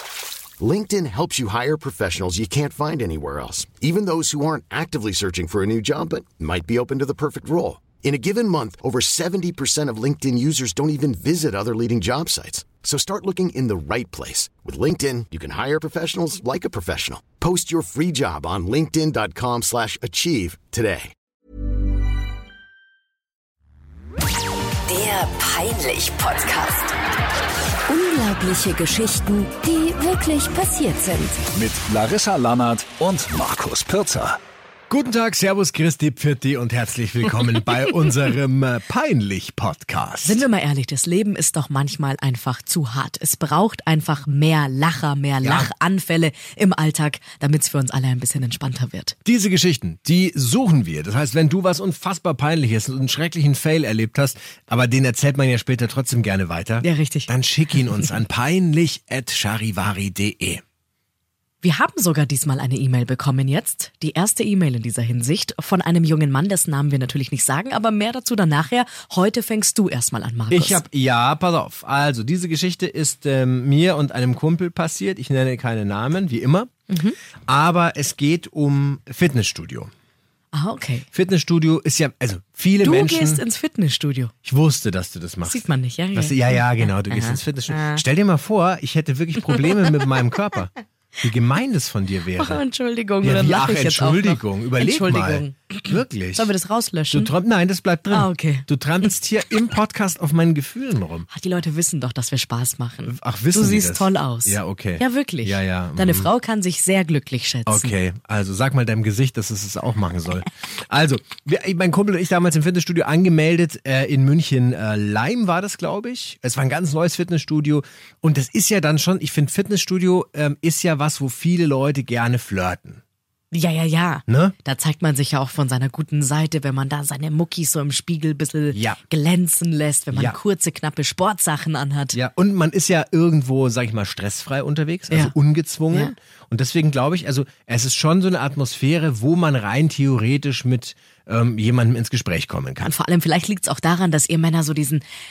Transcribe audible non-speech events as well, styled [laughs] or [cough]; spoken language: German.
LinkedIn helps you hire professionals you can't find anywhere else, even those who aren't actively searching for a new job but might be open to the perfect role. In a given month, over 70% of LinkedIn users don't even visit other leading job sites. So start looking in the right place. With LinkedIn, you can hire professionals like a professional. Post your free job on linkedin.com/achieve slash achieve today. Der Peinlich-Podcast. Unglaubliche Geschichten, die wirklich passiert sind. mit Larissa Lannert und Markus Pirzer. Guten Tag, Servus, Christi, Pfirti und herzlich willkommen [laughs] bei unserem äh, Sind Peinlich-Podcast. wir mal ehrlich, das Leben ist doch manchmal einfach zu hart. Es braucht einfach mehr Lacher, mehr Lachanfälle im Alltag, damit es für uns alle ein bisschen entspannter wird. Diese Geschichten, die suchen wir. Das heißt, wenn du was unfassbar Peinliches, einen schrecklichen Fail erlebt hast, aber den erzählt man ja später trotzdem gerne weiter. Ja, richtig. Dann schick ihn uns [laughs] an peinlich.charivari.de. Wir haben sogar diesmal eine E-Mail bekommen jetzt. Die erste E-Mail in dieser Hinsicht von einem jungen Mann, dessen Namen wir natürlich nicht sagen, aber mehr dazu dann nachher. Heute fängst du erstmal an, Markus. Ich hab, ja, pass auf. Also, diese Geschichte ist ähm, mir und einem Kumpel passiert. Ich nenne keine Namen, wie immer. Mhm. Aber es geht um Fitnessstudio. Ah, okay. Fitnessstudio ist ja, also viele Du Menschen. gehst ins Fitnessstudio. Ich wusste, dass du das machst. Sieht man nicht, ja, ja. Was, ja, ja, genau. Du gehst Aha. Ah. ins Fitnessstudio. Stell dir mal vor, ich hätte wirklich Probleme mit meinem Körper. Wie gemein das von dir Ach, wäre. [laughs] Entschuldigung, ja, Oh, dann wie, lache ach, ich jetzt auch noch. Entschuldigung, überleg Entschuldigung. mal. Wirklich. Sollen wir das du rauslöschen? tramp Nein, das bleibt drin. Ah, okay. Du trampelst hier im Podcast auf meinen Gefühlen rum. Ach, die Leute wissen doch, dass wir Spaß machen. Ach, wissen Du die siehst das? toll aus. Ja, okay. Ja, wirklich. Ja, ja, Deine mhm. Frau kann sich sehr glücklich schätzen. Okay, also sag mal deinem Gesicht, dass es es auch machen soll. Also, wir, mein Kumpel und ich damals im Fitnessstudio angemeldet äh, in München. Äh, Leim war das, glaube ich. Es war ein ganz neues Fitnessstudio. Und das ist ja dann schon, ich finde, Fitnessstudio ähm, ist ja was, wo viele Leute gerne flirten. Ja, ja, ja. Ne? Da zeigt man sich ja auch von seiner guten Seite, wenn man da seine Muckis so im Spiegel ein bisschen Ja. glänzen lässt, wenn man Ja. kurze, knappe Sportsachen anhat. Ja, und man ist ja irgendwo, sag ich mal, stressfrei unterwegs, also Ja. ungezwungen. Ja. Und deswegen glaube ich, also es ist schon so eine Atmosphäre, wo man rein theoretisch mit ähm, jemandem ins Gespräch kommen kann. Und vor allem, vielleicht liegt es auch daran, dass ihr Männer so diesen,